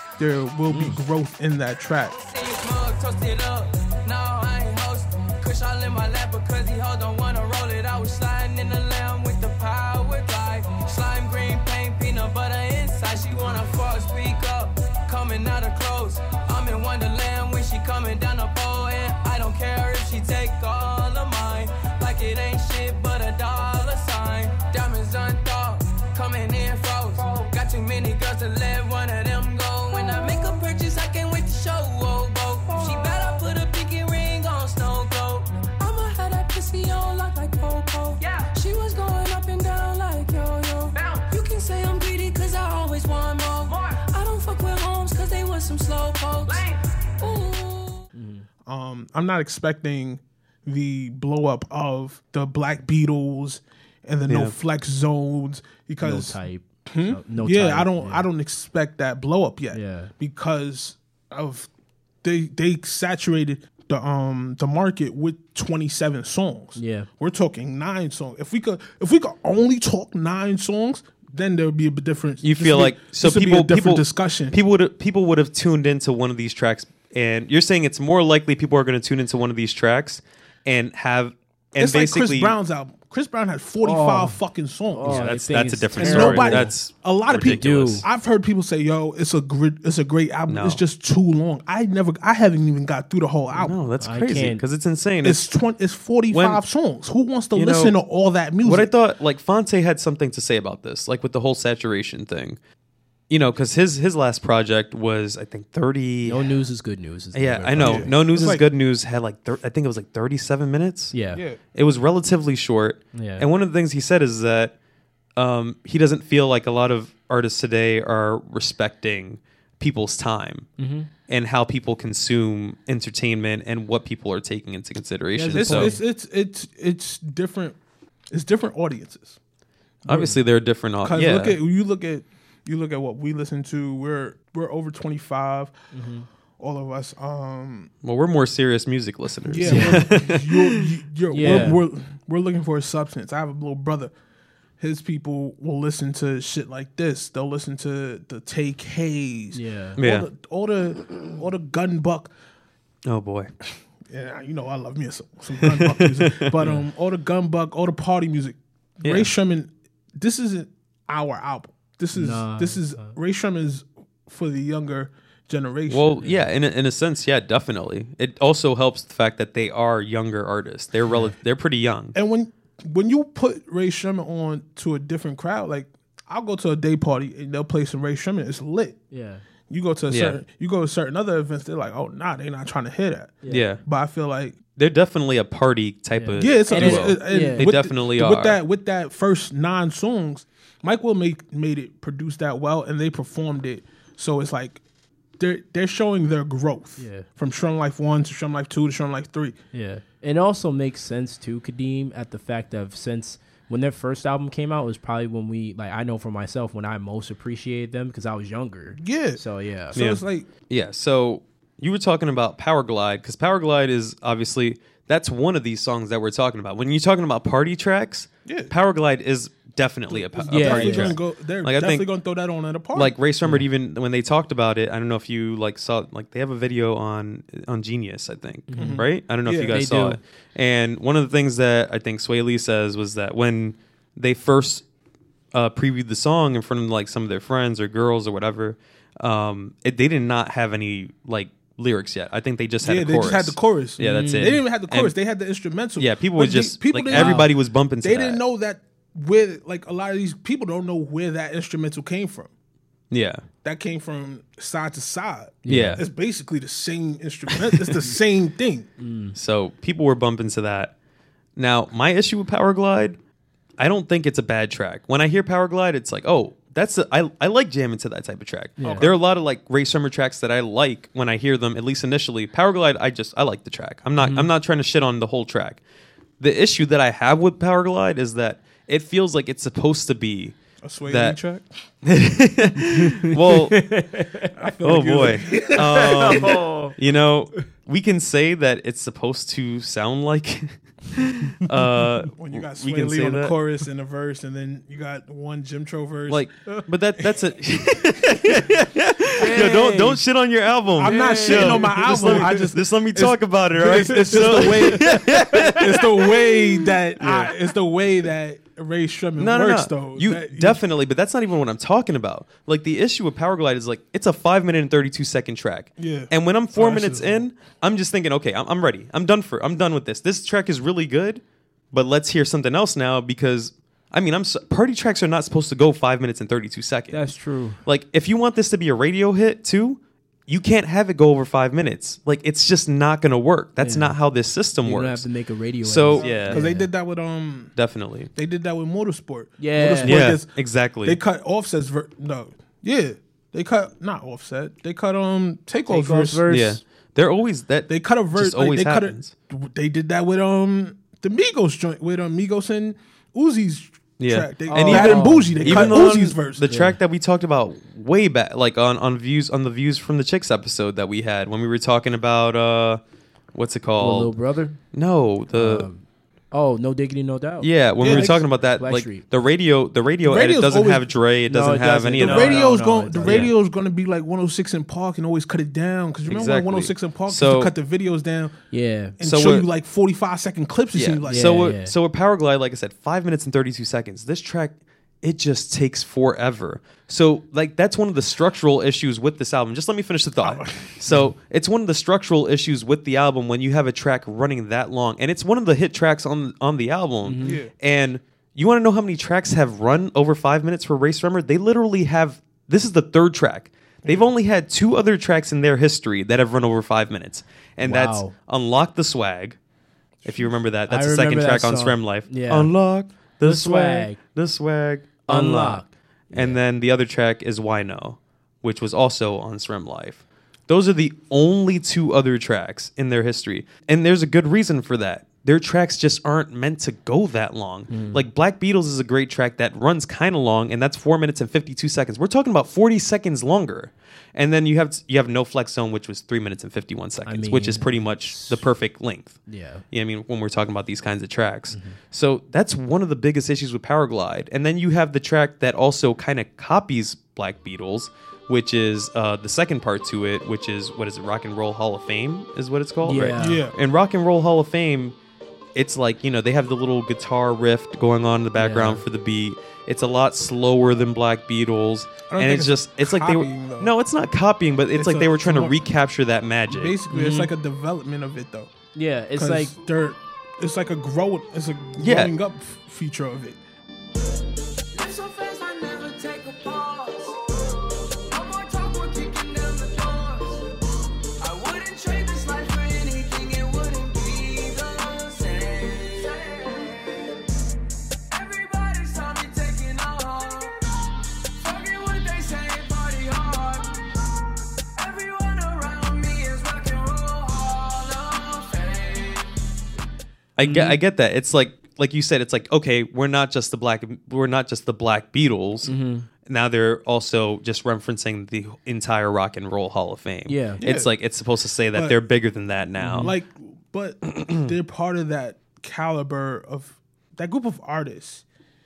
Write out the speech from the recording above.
There will be growth in that track. See his mug toasted up. Now I ain't hosting. Kush all in my lap because he hold on, wanna roll it. I was sliding in the lamb with the power glide. Slime green paint, peanut butter inside. She wanna fuck, speak up. Coming out of clothes. I'm in Wonderland when she coming down the pole. And I don't care if she take all of mine. Like it ain't shit but a dollar sign. Diamonds unthought, coming in froze. Got too many girls to let one of them go. When I make a purchase, I can't wait to show. Oh, oh. She bet I put a pinky ring on snow globe. I'ma have that pussy on lock like Coco. Yeah. She was going up and down like yo yo. You can say I'm greedy cause I always want more. I don't fuck with homes cause they was some slow folks. Ooh. um, I'm not expecting the blow up of the Black Beatles and the Yeah. no flex zones No because hmm? type. No, no yeah, type. I don't I don't expect that blow up yet. Yeah. Because of they they saturated the um the market with 27 songs. Yeah. We're talking 9 songs. If we could if we could only talk 9 songs, then there would be a b- difference. You this feel would be- like so this would be people a different people discussion. People would people would have tuned into one of these tracks, and you're saying it's more likely people are going to tune into one of these tracks and have and it's like basically Oh. Chris Brown's album. Chris Brown had 45 fucking songs. Yeah, That that's thing that's a is different And story. terrible. nobody, that's a lot of ridiculous. people. I've heard people say, "Yo, it's a great, it's a great album. No. It's just too long. I never, I haven't even got through the whole album. no, that's I crazy can't- because it's insane. It's It's, twenty, it's forty When- five songs. Who wants to You know, listen to all that music? what I thought. Like Fonte had something to say about this, like with the whole saturation thing. You know, because his his last project was I think thirty. No news is good news. is the yeah, other I know. part. No news It's is like- good news. Had like thir- I think it was like thirty seven minutes. Yeah. yeah, It was relatively short. Yeah. And one of the things he said is that um, he doesn't feel like a lot of artists today are respecting people's time and how people consume entertainment and what people are taking into consideration. it's, so it's it's it's it's different. It's different audiences. obviously there are different Cause audiences. Yeah. look at you look at you look at what we listen to. We're we're over twenty All of us. Um, well, we're more serious music listeners. Yeah, we're, you're, you're, Yeah. We're, we're, we're looking for a substance. I have a little brother. His people will listen to shit like this. They'll listen to the Take Hayes. Yeah. Yeah. All the all the, all the gun buck. Oh boy. Yeah, you know I love me some, some gun buck music. But um, all the gun buck, all the party music. Ray Sherman, this isn't our album. This is Nah, this is Ray Sherman's for the younger generation. Well, yeah, in a, in a sense, yeah, definitely. It also helps the fact that they are younger artists. They're rel- they're pretty young. And when when you put Ray Sherman on to a different crowd, like I'll go to a day party and they'll play some Ray Sherman. It's lit. Yeah. You go to a Yeah. certain you go to certain other events, they're like, oh nah, they not trying to hear that. Yeah. But I feel like They're definitely a party type of yeah, it's a, And it's- it- it- and yeah. They with the- definitely with are. that with that first nine songs, Mike Will make made it produce that well and they performed it. So it's like they're they're showing their growth Yeah. from Shrum Life One to Shrum Life Two to Shrum Life Three. Yeah. It also makes sense too, Kadeem, at the fact of since when their first album came out was probably when we like I know for myself when I most appreciated them because I was younger. Yeah. So yeah. So it's like Yeah. So you were talking about Power Glide because Power Glide is obviously that's one of these songs that we're talking about. When you're talking about party tracks, Yeah. Power Glide is definitely a, pa- a Yeah, party yeah. they're gonna track. go they're Like, I definitely think- gonna throw that on at a party. Like Ray Sremmurd, even when they talked about it, I don't know if you like saw like they have a video on on Genius, I think, right? I don't know if Yeah, you Mm-hmm. they guys saw do. it. And one of the things that I think Sway Lee says was that when they first uh, previewed the song in front of like some of their friends or girls or whatever, um, it, they did not have any like lyrics yet. I think they just had yeah, a they chorus. just had the chorus. Yeah, Mm. that's it. They didn't even have the And- chorus. they had the instrumental. yeah, people But were the- just people like didn't- everybody was bumping. To They that. didn't know that where like a lot of these people don't know where that instrumental came from. Yeah, That came from side to side. Yeah. it's basically the same instrument. It's the same thing. so people were bumping to that. Now my issue with Power Glide, I don't think it's a bad track. When I hear Power Glide, it's like, oh, that's a, I I like jamming to that type of track. There are a lot of like Ray Summer tracks that I like when I hear them, at least initially. Power Glide, I just I like the track. I'm not I'm not trying to shit on the whole track. The issue that I have with Power Glide is that it feels like it's supposed to be A Sway Lee That- track. oh, well. oh boy. Um, you know, we can say that it's supposed to sound like. uh, When you got we Sway can Lee say on the that. chorus and a verse, and then you got one Jim Tro verse. Like, but that that's a Yo, don't don't shit on your album. I'm not Yo, shitting on my just album. let me- I just just let me talk about it. all Right? it's, it's just the way it's the way that I, it's the way that Ray Sherman no, no, no. works though. you That- definitely, but that's not even what I'm talking about. Like the issue with Power Glide is like it's a five minute and thirty two second track. Yeah. And when I'm four Oh, that minutes shit's long. in, I'm just thinking, okay, I'm, I'm ready. I'm done for. I'm done with this. This track is really good, but let's hear something else now because I mean, I'm so, party tracks are not supposed to go five minutes and thirty two seconds. That's true. Like, if you want this to be a radio hit too, you can't have it go over five minutes. Like, it's just not going to work. That's Yeah. not how this system You works. don't have to make a radio. So- out of it. Yeah. because they did that with um Definitely. they did that with motorsport. Yeah. motorsport Yeah, gets- exactly. They cut offsets. Ver- no, yeah, they cut not offset. They cut um takeoff Takeoff's verse. verse. yeah. They're always that. They cut a just verse. Like, always they cut a, happens. They did that with um the Migos joint with um Migos and Uzi's Yeah. track. They, And and Bad even- and Bougie. They cut Even on Uzi's verse. the track that we talked about way back, like on, on views on the views from the chicks episode that we had when we were talking about uh, what's it Well, called? little brother. no, the Uh, Um, oh, no diggity, no doubt. yeah when yeah, we were they- talking about that, Black like Street. the radio, the radio The edit radio's doesn't always- have Dre, it No, doesn't it have doesn't. any The of The that. radio- radio's no, going. it the doesn't. radio's going to be like 106 in Park and always cut it down because remember Exactly. when 106 in Park So- used to cut the videos down Yeah. and So show we're- you like 45 second clips. It Yeah. seemed like so Yeah, with- yeah. so with Power Glide, like I said, five minutes and thirty two seconds. This track, it just takes forever. So like that's one of the structural issues with this album. Just let me finish the Oh. thought. so it's one of the structural issues with the album when you have a track running that long, and it's one of the hit tracks on on the album. Yeah. And you want to know how many tracks have run over five minutes for Race Drummer? They literally have. This is the third track. They've only had two other tracks in their history that have run over five minutes, and that's Wow. "Unlock the Swag," If you remember that, that's I the second remember track that on song. Swim Life. Yeah. Unlock the, swag. swag, the swag, Unlock. unlock. And then the other track is Why No, which was also on Swim Life. Those are the only two other tracks in their history. And there's a good reason for that. Their tracks just aren't meant to go that long. Mm. Like Black Beatles is a great track that runs kind of long, and that's four minutes and fifty-two seconds. We're talking about forty seconds longer, and then you have you have No Flex Zone, which was three minutes and fifty-one seconds, which is mean, pretty much the perfect length. Yeah. Mm-hmm. Yeah, I mean, when we're talking about these kinds of tracks. So that's one of the biggest issues with Power Glide. And then you have the track that also kind of copies Black Beatles, which is uh, the second part to it, which is what is it, Rock and Roll Hall of Fame is what it's called, Yeah. right? Yeah. And Rock and Roll Hall of Fame, it's like, you know, they have the little guitar riff going on in the background Yeah. for the beat. It's a lot slower than Black Beatles. I don't And think it's it's just it's like they were copying, though. No, it's not copying, but it's, It's like a- they were it's trying to more- recapture that magic. basically Mm-hmm. it's like a development of it though. Yeah. It's 'Cause like they're it's like a growing it's a Yeah. growing up f- feature of it. Life so fast, I never take a pause. No more talk, we're kicking down the doors. I wouldn't trade this life for anything, it wouldn't be the same. Everybody saw me taking off. Forget what they say, party hard. Everyone around me is rock and roll hall of fame. I get, I get that. It's like, like you said, it's like, okay, we're not just the black, we're not just the Black Beatles. Now they're also just referencing the entire Rock and Roll Hall of Fame. Yeah. it's like it's supposed to say that But- they're bigger than that now. Like but they're part of that caliber of that group of artists.